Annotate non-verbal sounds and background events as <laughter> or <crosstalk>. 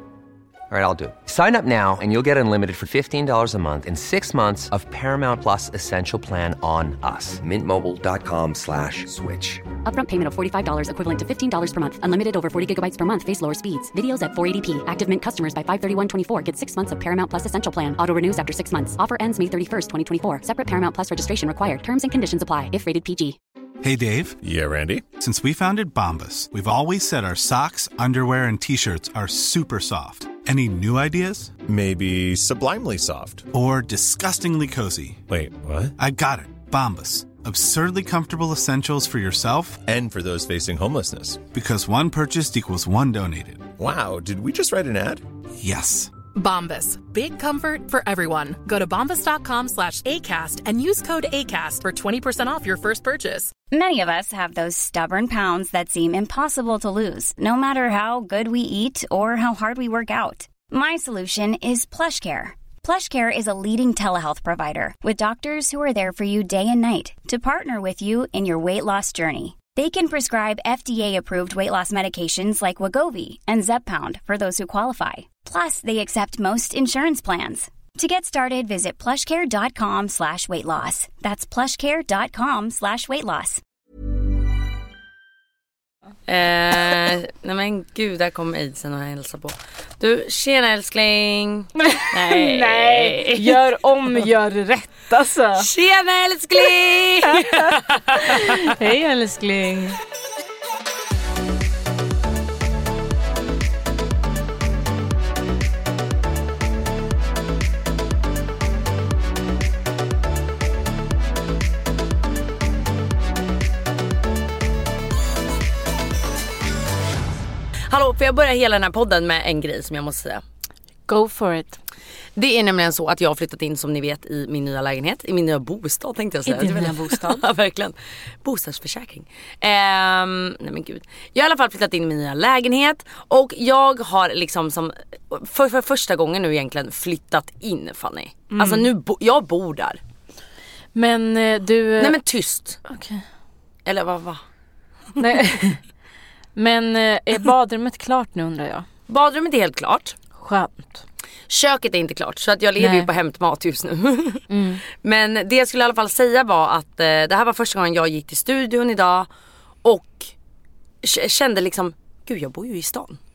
All right, I'll do. it. Sign up now and you'll get unlimited for $15 a month in six months of Paramount Plus Essential Plan on us. Mintmobile.com slash switch. Upfront payment of $45 equivalent to $15 per month. Unlimited over 40 gigabytes per month. Face lower speeds. Videos at 480p. Active Mint customers by 531.24 get six months of Paramount Plus Essential Plan. Auto renews after six months. Offer ends May 31st, 2024. Separate Paramount Plus registration required. Terms and conditions apply if rated PG. Hey, Dave. Yeah, Randy. Since we founded Bombus, we've always said our socks, underwear, and t shirts are super soft. Any new ideas? Maybe sublimely soft. Or disgustingly cozy. Wait, what? I got it. Bombus. Absurdly comfortable essentials for yourself And for those facing homelessness. because one purchased equals one donated. Wow, did we just write an ad? Yes. Bombas. Big comfort for everyone. Go to bombas.com slash ACAST and use code ACAST for 20% off your first purchase. Many of us have those stubborn pounds that seem impossible to lose, no matter how good we eat or how hard we work out. My solution is PlushCare. PlushCare is a leading telehealth provider with doctors who are there for you day and night to partner with you in your weight loss journey. They can prescribe FDA-approved weight loss medications like Wagovi and Zepbound for those who qualify. Plus, they accept most insurance plans. To get started, visit plushcare.com slash weight loss. That's plushcare.com slash weight loss. Eh, nej men gud, där kom aidsen och hälsade på. Du, tjena älskling. Nej. Nej, gör om, gör rätt alltså. Tjena älskling! <laughs> Hej älskling. Hallå, får jag börja hela den här podden med en grej som jag måste säga? Go for it. Det är nämligen så att jag har flyttat in som ni vet i min nya lägenhet, i min nya bostad tänkte jag säga. din Det var- nya bostad. <laughs> ja verkligen. Bostadsförsäkring. Ehm, nej men gud. Jag har i alla fall flyttat in i min nya lägenhet och jag har liksom som för, för första gången nu egentligen flyttat in Fanny. Alltså Mm. nu, bo, jag bor där. Men eh, du... Nej men tyst. Okej. Eller vad, vad? Nej. <laughs> men eh, är badrummet klart nu undrar jag? Badrummet är helt klart. Skönt. Köket är inte klart så att jag lever Nej. Mm. ju på hämtmat just nu. <laughs> Men det jag skulle i alla fall säga var att eh, det här var första gången jag gick till studion idag och k- kände liksom, gud jag bor ju i stan.